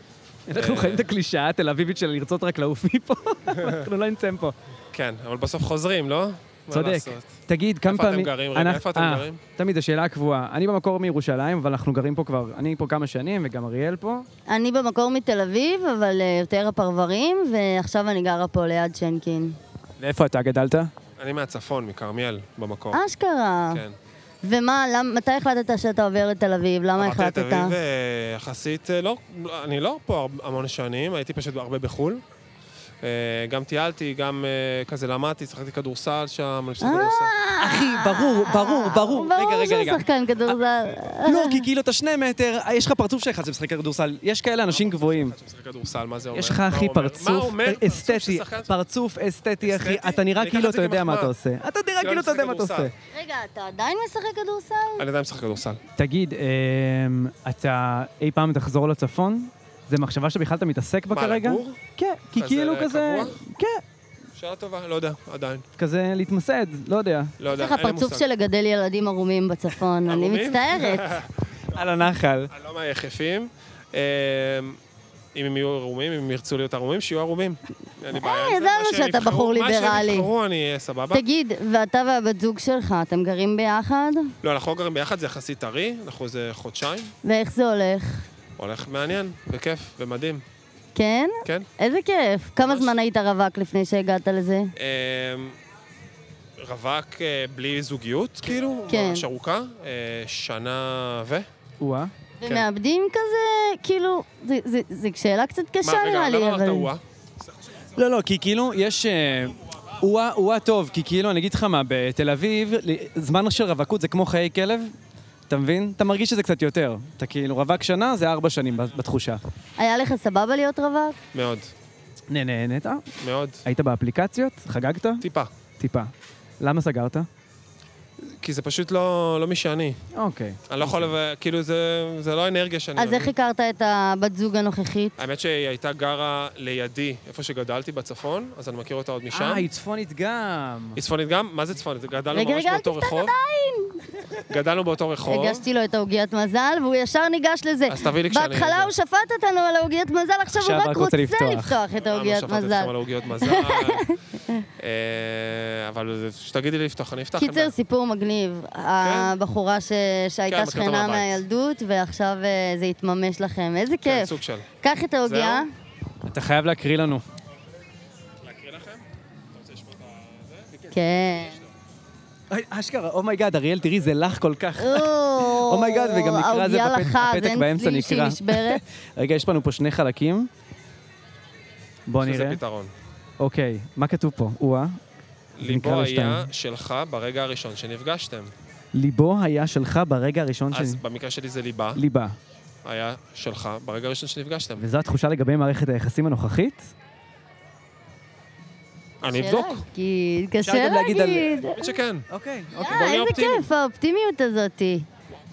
אנחנו חיים את הקלישאה התל אביבית של לרצות רק לעוף מפה. אנחנו לא נמצאים פה. כן, אבל בסוף חוזרים, לא? מה צודק. לעשות? תגיד, כמה איפה אתם פעמים... גרים? רגע, אנחנו- איפה אתם אה, גרים? תמיד, השאלה הקבועה. אני במקור מירושלים, אבל אנחנו גרים פה כבר... אני פה כמה שנים, וגם אריאל פה. אני במקור מתל אביב, אבל אה, יותר הפרברים, ועכשיו אני גרה פה ליד שיינקין. ואיפה אתה גדלת? אני מהצפון, מכרמיאל, במקור. אשכרה. כן. ומה, למ- מתי החלטת שאתה עובר לתל אביב? למה עברתי לתל החלטת? אביב אה, יחסית, אה, לא, אני לא פה הר- המון שנים, הייתי פשוט הרבה בחו"ל. אה, גם טיילתי, גם אה, כזה למדתי, שיחקתי כדורסל שם, אני חושב כדורסל. אחי, ברור, ברור, ברור. רגע, ברור רגע, רגע. שהוא שחקן כדורזל. לא, כי כאילו אתה שני מטר, יש לך פרצוף של אחד שמשחק כדורסל. יש כאלה אנשים גבוהים. אתה משחק כדורסל, מה זה אומר? יש לך, מה הוא אחי, אומר? מה הוא פרצוף אומר? פרצוף אסתטי. של שחקן? פרצוף אסתטי, אחי. אסתטי? אתה נראה אני כאילו אקח את אתה זה יודע מה אתה כמחמאה. עושה. אתה נראה לא כאילו אתה יודע מה אתה משחק עושה. רגע, אתה עדיין משחק כדורסל? אני עדיין משחק כדורסל. תגיד, אמ, אתה אי פעם תחזור לצפון? זו מחשבה שבכלל אתה מתעסק בה מה, כרגע? לגור? כן, כי כזה כאילו כזה... קבוע? כן. שאלה טובה, לא יודע, עדיין. כזה להתמסד, לא יודע. לא יש יודע, לך אין לי פרצוף מושג. של לגדל ילדים ערומים בצפון, אני ערומים? מצטערת. על הנחל. אני לא מהיחפים. אה, אם הם יהיו ערומים, אם הם ירצו להיות ערומים, שיהיו ערומים. אין לי בעיה עם זה. ידענו מה שהם אה, לא, שאתה יבחרו- בחור מה שהם ליברלי. יבחרו, אני אהיה סבבה. תגיד, ואתה והבת זוג שלך, אתם גרים ביחד? לא, אנחנו לא גרים ביחד, זה יחסית טרי, אנחנו איזה חודשיים. ואיך זה הולך? הולך מעניין, וכיף, ומדהים, כן? כן? איזה כיף. כמה ממש. זמן היית רווק לפני שהגעת לזה? אה, רווק אה, בלי זוגיות, כאילו, כן. ממש ארוכה, אה, שנה ו... או-אה. כן. ומאבדים כזה, כאילו, זה- זה- זה שאלה קצת קשה מה, נראה רגע, לי, למה אבל... אמרת וואה? לא, לא, כי כאילו, יש... אה, הוא-אה הוא-אה טוב, כי כאילו, אני אגיד לך מה, בתל אביב, ל- זמן של רווקות זה כמו חיי כלב, אתה מבין? אתה מרגיש שזה קצת יותר. אתה כאילו רווק שנה, זה ארבע שנים ב- בתחושה. היה לך סבבה להיות רווק? מאוד, נה, נהנית? מאוד. היית באפליקציות? חגגת? טיפה. טיפה. למה סגרת? כי זה פשוט לא, לא מי שאני. אוקיי. אני לא יכול, לב- כאילו, זה, זה לא האנרגיה שאני... אז איך הכרת את הבת זוג הנוכחית? האמת שהיא הייתה גרה לידי, איפה שגדלתי, בצפון, אז אני מכיר אותה עוד משם. אה, היא צפונית גם. היא צפונית גם? מה זה צפונית? גדלנו רגע, ממש רגע, אל באותו תפתח רחוב. גדלנו באותו רחוב. הגשתי לו את העוגיית מזל, והוא ישר ניגש לזה. נכון. אז תביא לי כשאני- בהתחלה הוא שפט אותנו על העוגיית מזל, עכשיו הוא רק רוצה לפתוח את אה, לא העוגיית שפטתי מזל. אתכם על העוגיות מזל. אה, אבל שתגידי לי לפתוח, אני אפתח. אין קיצר, סיפור מגניב. הבחורה ש- כן, שהייתה מכיר אותה שכנה מהבית. מהילדות, ועכשיו אה, זה התממש לכם. איזה בעיה. כן, כיף. סוג של. קח את העוגיה. זהו? אתה חייב להקריא לנו. כן. אוי, אשכרה, אומייגאד, אריאל, תראי, זה לך כל כך. אומייגאד, אומייגאד, וגם נקרא זה בפת- הפתק באמצע אין צליל שהיא נקרא. נשברת. רגע, יש לנו פה שני חלקים. בוא שזה נראה. פתרון. אוקיי, מה כתוב פה? או-אה. נקרא ליבו לו היה שתיים. שלך ברגע הראשון שנפגשתם. ליבו היה שלך ברגע הראשון אז שלי. במקרה שלי זה ליבה, ליבה. היה שלך ברגע הראשון שנפגשתם. וזו התחושה לגבי מערכת היחסים הנוכחית? אני קשה אבדוק. גם להגיד, קשה להגיד על- להגיד. האמת שכן. אוקיי. אה, בוא נהיה איזה אופטימיים. כיף, האופטימיות הזאתי.